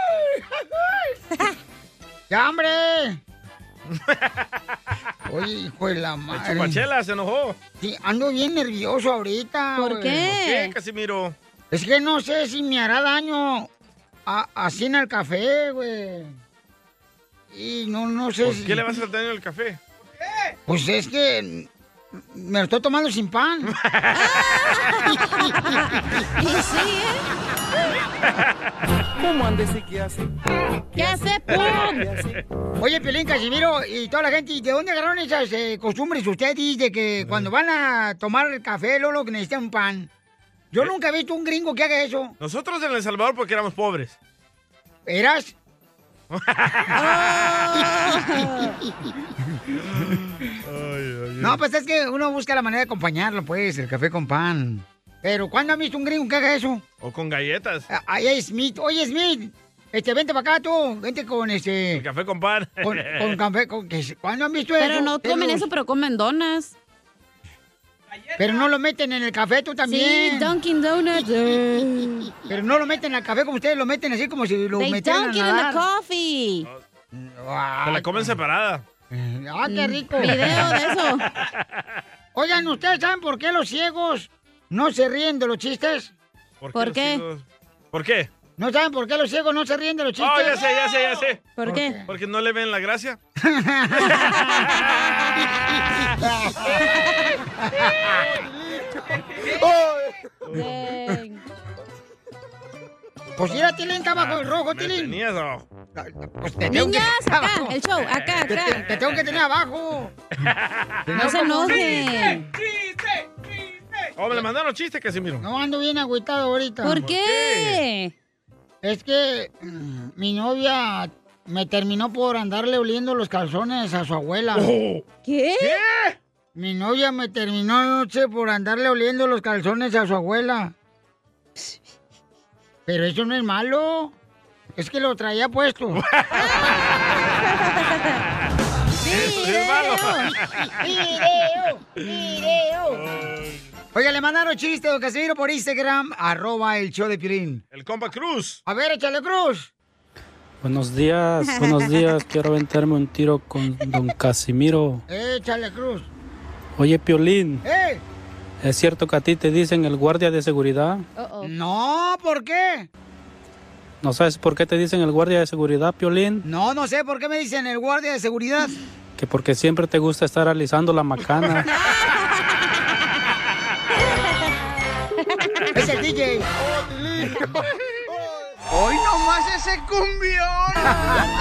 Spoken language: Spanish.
¡Ya, hombre! Oye, hijo de la madre. Chupachela se enojó. Sí, ando bien nervioso ahorita. ¿Por güey. qué? ¿Por qué, Casimiro? Es que no sé si me hará daño a- así en el café, güey. Y no, no sé ¿Por si... qué le vas a hacer daño el café? Pues es que me lo estoy tomando sin pan. Y sí, ¿Cómo anda ese que hace? ¿eh? ¿Qué hace? ¡Pum! Oye, Pelín, Casimiro y toda la gente, ¿y ¿de dónde agarraron esas eh, costumbres ustedes de que cuando van a tomar el café, Lolo, que necesitan pan? Yo nunca he visto un gringo que haga eso. Nosotros en El Salvador porque éramos pobres. ¿Eras? No, pues es que uno busca la manera de acompañarlo, pues, el café con pan. Pero ¿cuándo han visto un gringo que haga eso? O con galletas. Ah, Ahí Smith. Oye, Smith, este, vente para acá tú. Vente con este... El café con pan. Con, con café, con que- ¿Cuándo han visto eso? Pero no comen Ellos- eso, pero comen donas. Pero no lo meten en el café tú también. Sí, Dunkin' Donuts. eh. Pero no lo meten al café como ustedes lo meten así como si lo They metieran dunk it a in the nadar. coffee. Se la comen separada. Ah, qué rico. Mm, Video de eso. Oigan, ¿ustedes saben por qué los ciegos no se ríen de los chistes? ¿Por los qué? ciegos? ¿Por qué? ¿No saben por qué los ciegos no se ríen de los chistes? Oh, ya sé, ya sé, ya sé. ¿Por, qué? Porque no le ven la gracia. Dang. Pues mira, Tilín, está bajo el rojo, Ah, Me Tilín. tenías oh. abajo. Pues te tengo que- Niñas, acá, abajo. el show, acá, Te, te- acá. te tengo que tener abajo. No se enojen. Oh, me le mandaron chistes, Casimiro. No ando bien agüitado ahorita. ¿Por qué? Es que mm, mi novia me terminó por andarle oliendo los calzones a su abuela. Oh, ¿Qué? ¿Qué? Mi novia me terminó anoche por andarle oliendo los calzones a su abuela. Pero eso no es malo. Es que lo traía puesto. Es malo. ¡Video! ¡Video! Oiga, le mandaron chiste, don Casimiro, por Instagram, arroba el show de Pirín. El compa Cruz. A ver, échale cruz. Buenos días, buenos días. Quiero aventarme un tiro con don Casimiro. Échale cruz. Oye, Piolín, ¡Eh! ¿es cierto que a ti te dicen el guardia de seguridad? No, ¿por qué? ¿No sabes por qué te dicen el guardia de seguridad, Piolín? No, no sé por qué me dicen el guardia de seguridad. Que porque siempre te gusta estar alisando la macana. Es el DJ. Oh, ¡Hoy nomás ese cumbión!